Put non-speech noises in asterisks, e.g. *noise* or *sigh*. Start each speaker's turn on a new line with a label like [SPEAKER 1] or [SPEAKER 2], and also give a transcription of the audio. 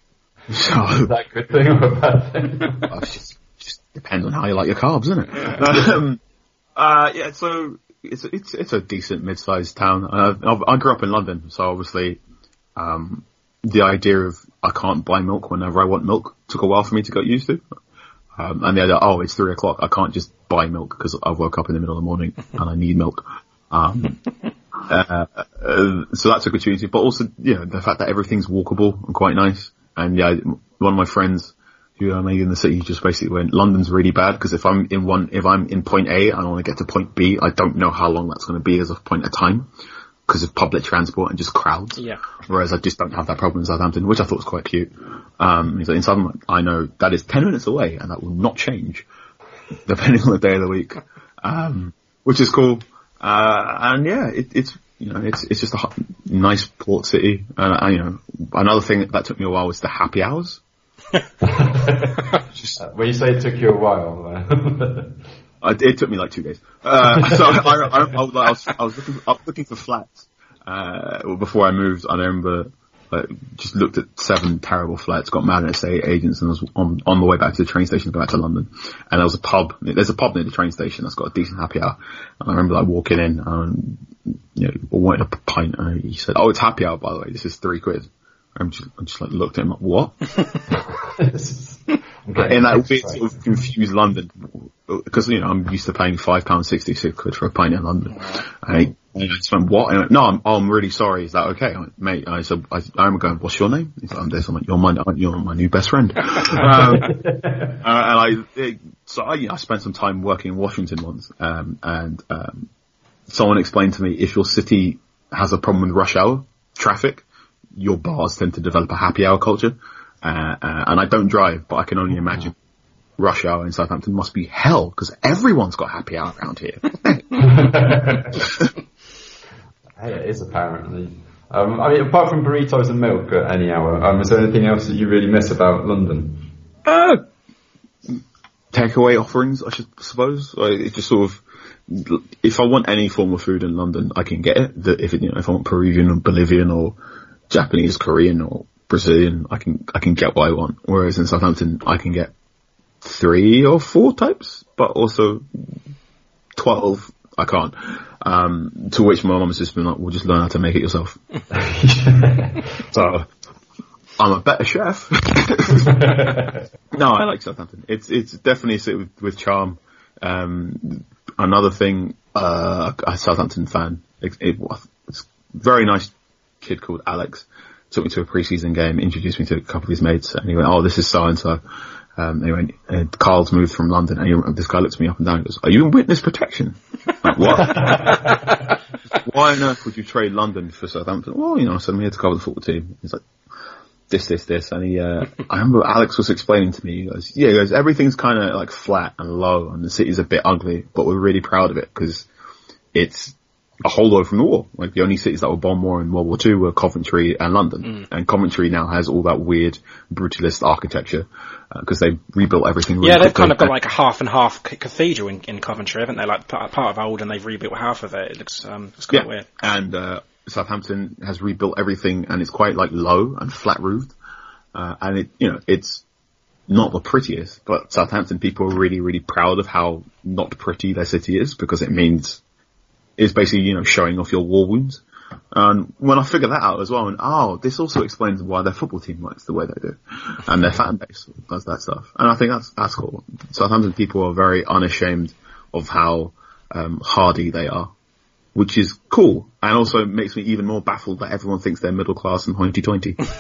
[SPEAKER 1] so,
[SPEAKER 2] Is that a good thing or a bad thing? *laughs*
[SPEAKER 1] Well, just, just depends on how you like your carbs, isn't it? Um, uh, yeah, so it's it's it's a decent mid-sized town. Uh, I, I grew up in London, so obviously, um, the idea of I can't buy milk whenever I want milk took a while for me to get used to. Um, and the idea, oh, it's three o'clock, I can't just buy milk because I woke up in the middle of the morning *laughs* and I need milk. Um, *laughs* uh, uh, so that's a good opportunity, but also, you know, the fact that everything's walkable and quite nice. And yeah, one of my friends who I made in the city just basically went, London's really bad because if I'm in one, if I'm in point A and I want to get to point B, I don't know how long that's going to be as a point of time because of public transport and just crowds.
[SPEAKER 3] Yeah.
[SPEAKER 1] Whereas I just don't have that problem in Southampton, which I thought was quite cute. Um, he's like, in Southampton, I know that is 10 minutes away and that will not change *laughs* depending on the day of the week. Um, which is cool. Uh, and yeah, it, it's, you know, it's, it's just a hu- nice port city. And, uh, you know, another thing that took me a while was the happy hours. *laughs* *laughs*
[SPEAKER 2] Uh, when you say it took you a while, uh,
[SPEAKER 1] I, it took me like two days. Uh, *laughs* so I, I, I, I, was, I was looking, I was looking for flats uh, before I moved. I remember like, just looked at seven terrible flats, got mad at estate agents, and was on on the way back to the train station to go back to London. And there was a pub. There's a pub near the train station that's got a decent happy hour. And I remember like walking in, and you know, wanted a pint, and he said, "Oh, it's happy hour by the way. This is three quid." I'm just, I just like looked at him like, "What?" *laughs* in that bit sort of confused London because you know I'm used to paying five pounds sixty six quid for a pint in London. And I, I just went, what? And I went, no, I'm, oh, I'm really sorry. Is that okay, I went, mate? I said, I, I'm going. What's your name? He's like, I'm this. I'm like, you're my you're my new best friend. *laughs* um, uh, and I it, so I, you know, I spent some time working in Washington once, um, and um, someone explained to me if your city has a problem with rush hour traffic, your bars tend to develop a happy hour culture. Uh, uh, and I don't drive, but I can only imagine rush hour in Southampton must be hell because everyone's got happy hour around here. *laughs* *laughs*
[SPEAKER 2] hey, it is apparently. Um, I mean, apart from burritos and milk at any hour, um, is there anything else that you really miss about London?
[SPEAKER 1] Uh, takeaway offerings, I should suppose. Like, it just sort of, if I want any form of food in London, I can get it. If it, you know, if I want Peruvian or Bolivian or Japanese, Korean or Brazilian, I can I can get what I want. Whereas in Southampton, I can get three or four types, but also twelve. I can't. Um, to which my mum has just been like, "We'll just learn how to make it yourself." *laughs* so I'm a better chef. *laughs* no, I like Southampton. It's it's definitely sit with, with charm. Um, another thing, uh, a Southampton fan. It, it, it's very nice kid called Alex took me to a preseason game, introduced me to a couple of his mates, and he went, "Oh, this is so and so." Um, went, uh, Carl's moved from London, and he, this guy looks me up and down and goes, "Are you in witness protection?" like, what? *laughs* Why on earth would you trade London for Southampton? Well, you know, said I'm here to cover the football team. He's like, this, this, this, and he, uh, *laughs* I remember Alex was explaining to me, he goes, yeah, he goes, everything's kind of like flat and low, and the city's a bit ugly, but we're really proud of it because it's a whole lot from the war. Like the only cities that were bombed more in World War II were Coventry and London.
[SPEAKER 3] Mm.
[SPEAKER 1] And Coventry now has all that weird brutalist architecture because uh, they rebuilt everything. Really
[SPEAKER 3] yeah, they've
[SPEAKER 1] quickly.
[SPEAKER 3] kind of got like a half and half c- cathedral in, in Coventry, haven't they? Like part, part of old, and they've rebuilt half of it. It looks um, it's quite
[SPEAKER 1] yeah.
[SPEAKER 3] weird.
[SPEAKER 1] And uh, Southampton has rebuilt everything, and it's quite like low and flat roofed. Uh, and it, you know, it's not the prettiest, but Southampton people are really, really proud of how not pretty their city is because it means is basically, you know, showing off your war wounds. And when I figured that out as well, and oh, this also explains why their football team works the way they do, and their fan base does that stuff. And I think that's that's cool. Southampton people are very unashamed of how um, hardy they are, which is cool, and also makes me even more baffled that everyone thinks they're middle class and hoity-toity.